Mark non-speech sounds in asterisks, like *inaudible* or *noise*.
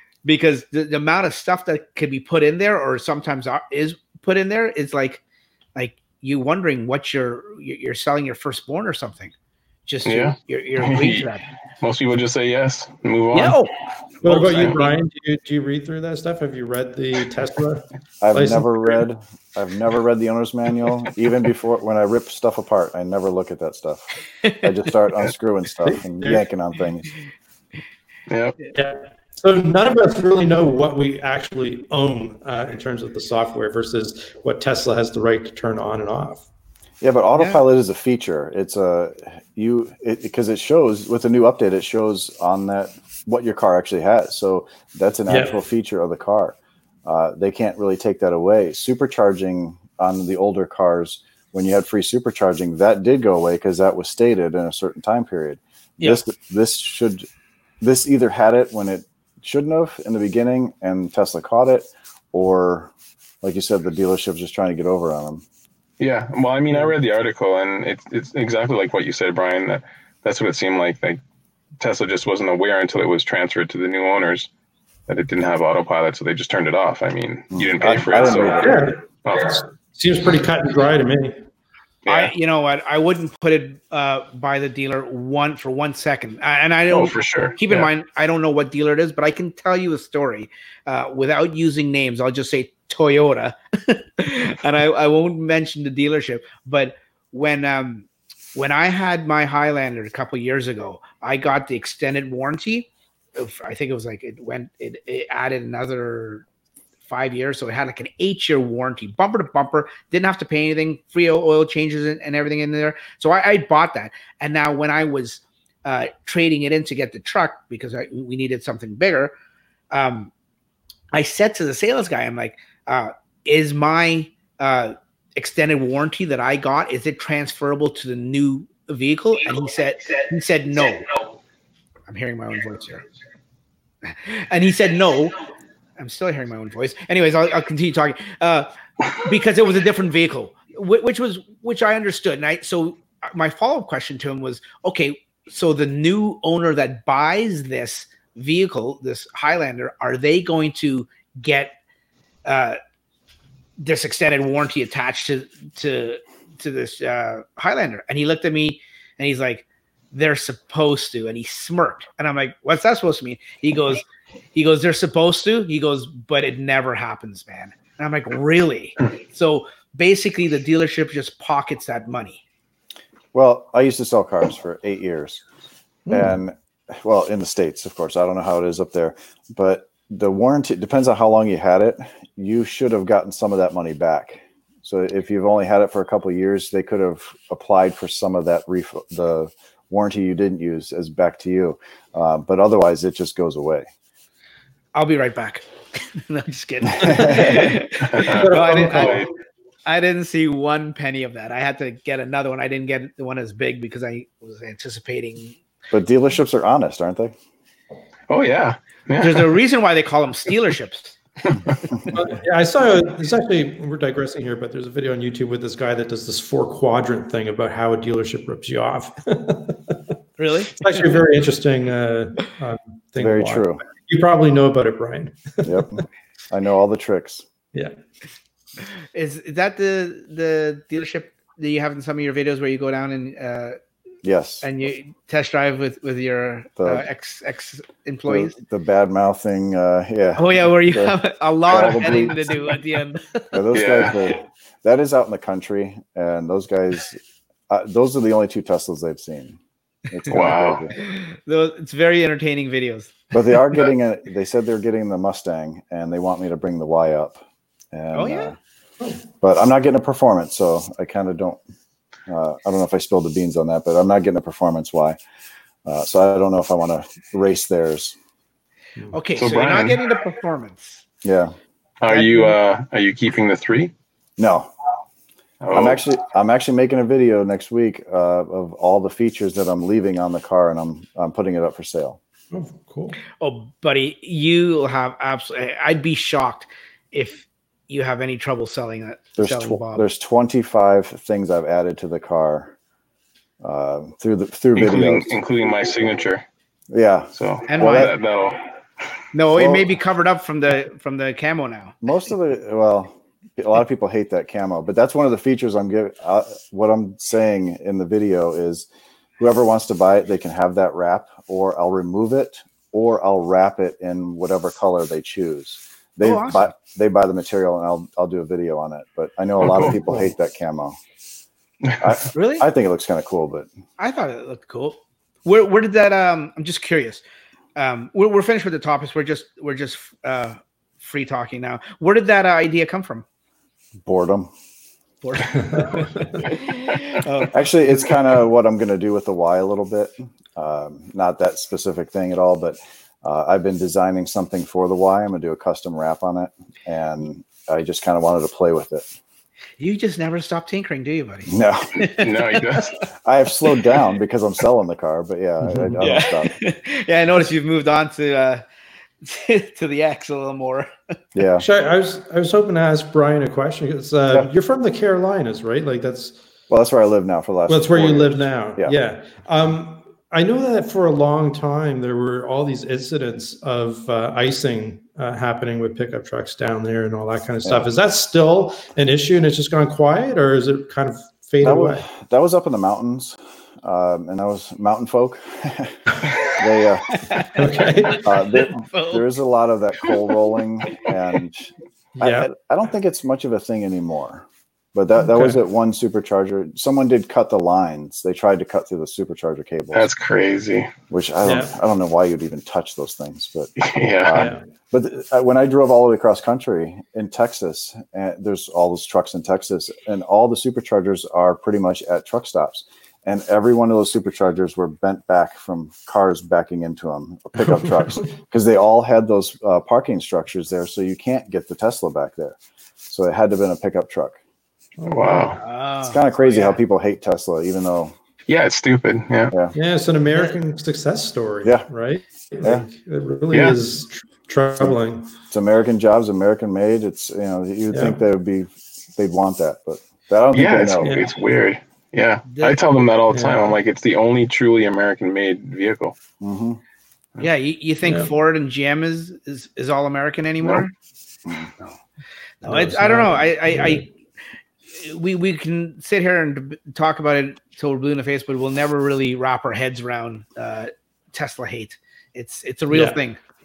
because the, the amount of stuff that could be put in there, or sometimes are- is put in there, is like like you wondering what you're you're you're selling your firstborn or something. Just to- Yeah. you're, you're agreeing to that. *laughs* Most people just say yes, and move on. Yeah, oh, What about you, Brian? Do you, do you read through that stuff? Have you read the *laughs* Tesla? I've License never read. I've never read the owner's manual. Even before when I rip stuff apart, I never look at that stuff. I just start *laughs* unscrewing stuff and yanking on things. Yep. Yeah. So none of us really know what we actually own uh, in terms of the software versus what Tesla has the right to turn on and off. Yeah, but autopilot is a feature. It's a you because it, shows with the new update. It shows on that what your car actually has. So that's an Yeah. actual feature of the car. Uh, they can't really take that away. Supercharging on the older cars, when you had free supercharging, that did go away because that was stated in a certain time period. Yeah. This this should this either had it when it shouldn't have in the beginning, and Tesla caught it, or like you said, the dealership's just trying to get over on them. Yeah. Well, I mean, I read the article, and it's it's exactly like what you said, Brian. That that's what it seemed like. Like Tesla just wasn't aware until it was transferred to the new owners that it didn't have autopilot, so they just turned it off. I mean, you didn't pay for I it, didn't so read Yeah. well, oh. Seems pretty cut and dry to me. I, you know what? I wouldn't put it uh, by the dealer one for one second. And I don't Oh, for sure. keep in Yeah. mind, I don't know what dealer it is, but I can tell you a story uh, without using names. I'll just say Toyota, *laughs* and I, I won't mention the dealership. But when um, when I had my Highlander a couple years ago, I got the extended warranty. I think it was like it went it, it added another five years, so it had like an eight year warranty, bumper to bumper. Didn't have to pay anything, free oil changes and, and everything in there. So I, I, bought that, and now when I was uh, trading it in to get the truck because I, we needed something bigger, um, I said to the sales guy, "I'm like, uh, is my uh, extended warranty that I got is it transferable to the new vehicle?" And he said, "He said no." I'm hearing my own voice here. *laughs* And he said no. I'm still hearing my own voice. Anyways, I'll, I'll continue talking. Uh, because it was a different vehicle, which was which I understood. And I so my follow up question to him was, okay, so the new owner that buys this vehicle, this Highlander, are they going to get uh, this extended warranty attached to to to this uh, Highlander? And he looked at me and he's like, they're supposed to, and he smirked, and I'm like, what's that supposed to mean? He goes, he goes, they're supposed to. He goes, but it never happens, man. And I'm like, really? *laughs* so basically, the dealership just pockets that money. Well, I used to sell cars for eight years, mm. and well, in the states, of course. I don't know how it is up there, but the warranty depends on how long you had it. You should have gotten some of that money back. So if you've only had it for a couple years, they could have applied for some of that ref- the warranty you didn't use as back to you. Uh, but otherwise, it just goes away. I'll be right back. *laughs* no, I'm just kidding. *laughs* no, I, didn't, I, I, didn't, see one penny of that. I had to get another one. I didn't get the one as big because I was anticipating. But dealerships are honest, aren't they? Oh yeah. yeah. There's a reason why they call them stealerships. *laughs* yeah, I saw. There's actually we're digressing here, but there's a video on YouTube with this guy that does this four quadrant thing about how a dealership rips you off. really? It's actually a very interesting uh, uh, thing. Very true. You probably know about it, Brian. *laughs* yep, I know all the tricks. Yeah. Is, is that the the dealership that you have in some of your videos where you go down and uh, Yes. And you test drive with with your the, uh, ex ex employees. The, the bad mouthing, uh, yeah. Oh yeah, where you the, have a lot of editing to do at the end. *laughs* yeah, those yeah. guys, are, that is out in the country, and those guys, uh, those are the only two Teslas they've seen. It's wow, it's very entertaining videos. But they are *laughs* getting a. They said they're getting the Mustang, and they want me to bring the Y up. And, oh yeah. Uh, but I'm not getting a performance, so I kind of don't uh, I don't know if I spilled the beans on that, but I'm not getting a performance Y. Uh, so I don't know if I want to race theirs. Okay, so, so Brian, you're not getting the performance. Yeah. Are you uh are you keeping the three? No. Oh. I'm actually I'm actually making a video next week uh, of all the features that I'm leaving on the car, and I'm I'm putting it up for sale. Oh, cool. Oh, buddy, you have absolutely. I'd be shocked if you have any trouble selling that. There's selling tw- there's 25 things I've added to the car uh, through the through including, videos, including my signature. Yeah. So and well, that, that'll. No, well, it may be covered up from the from the camo now. Most of it, well, a lot of people hate that camo, but that's one of the features I'm giving. Uh, what I'm saying in the video is, whoever wants to buy it, they can have that wrap, or I'll remove it, or I'll wrap it in whatever color they choose. They oh, awesome. buy they buy the material and I'll I'll do a video on it. But I know a lot of people hate that camo. I, *laughs* really? I think it looks kind of cool, but I thought it looked cool. Where where did that um I'm just curious. Um we're, we're finished with the topics. We're just we're just uh free talking now. Where did that uh, idea come from? Boredom. Boredom. *laughs* *laughs* Actually, it's kind of what I'm going to do with the Y a little bit. Um, not that specific thing at all, but uh, I've been designing something for the Y. I'm gonna do a custom wrap on it, and I just kind of wanted to play with it. You just never stop tinkering, do you, buddy? No, *laughs* no, he does. I have slowed down because I'm selling the car, but yeah, I, I yeah. yeah, I noticed you've moved on to uh, *laughs* to the X a little more. *laughs* yeah, sure. I was I was hoping to ask Brian a question because uh, yeah. you're from the Carolinas, right? Like that's well, that's where I live now for the last. Well, that's where you years. live now. Yeah. Yeah. Um, I know that for a long time there were all these incidents of uh, icing uh, happening with pickup trucks down there and all that kind of stuff. Yeah. Is that still an issue and it's just gone quiet, or is it kind of faded that away? Was, that was up in the mountains, um, and that was mountain folk. *laughs* they uh, *laughs* okay. Uh, there, there is a lot of that coal rolling, and yeah. I, I don't think it's much of a thing anymore But that, that was at one supercharger. Someone did cut the lines. They tried to cut through the supercharger cable. That's crazy. which I don't, Yeah. I don't know why you'd even touch those things. But *laughs* yeah. Uh, Yeah. But uh, when I drove all the way across country in Texas, and there's all those trucks in Texas, and all the superchargers are pretty much at truck stops. And every one of those superchargers were bent back from cars backing into them, pickup *laughs* trucks, because they all had those uh, parking structures there. So you can't get the Tesla back there. So it had to have been a pickup truck. Wow. Oh, It's kind of crazy yeah. how people hate Tesla, even though Yeah, it's stupid. Yeah. Yeah, it's an American success story. Yeah. Right? Yeah. Like, it really Yeah. is tr- troubling. it's American jobs, American made. It's you know you'd Yeah. think they would be they'd want that, but that I don't think Yeah, they it's, know. Yeah. it's weird. Yeah. The- I tell them that all the time. Yeah. I'm like, it's the only truly American made vehicle. hmm Yeah, you, you think Yeah. Ford and GM is is, is all American anymore? No, *laughs* no, No, it's, it's I don't know. not. I, I, I we we can sit here and talk about it till we're blue in the face, but we'll never really wrap our heads around uh, Tesla hate. It's it's a real Yeah. thing.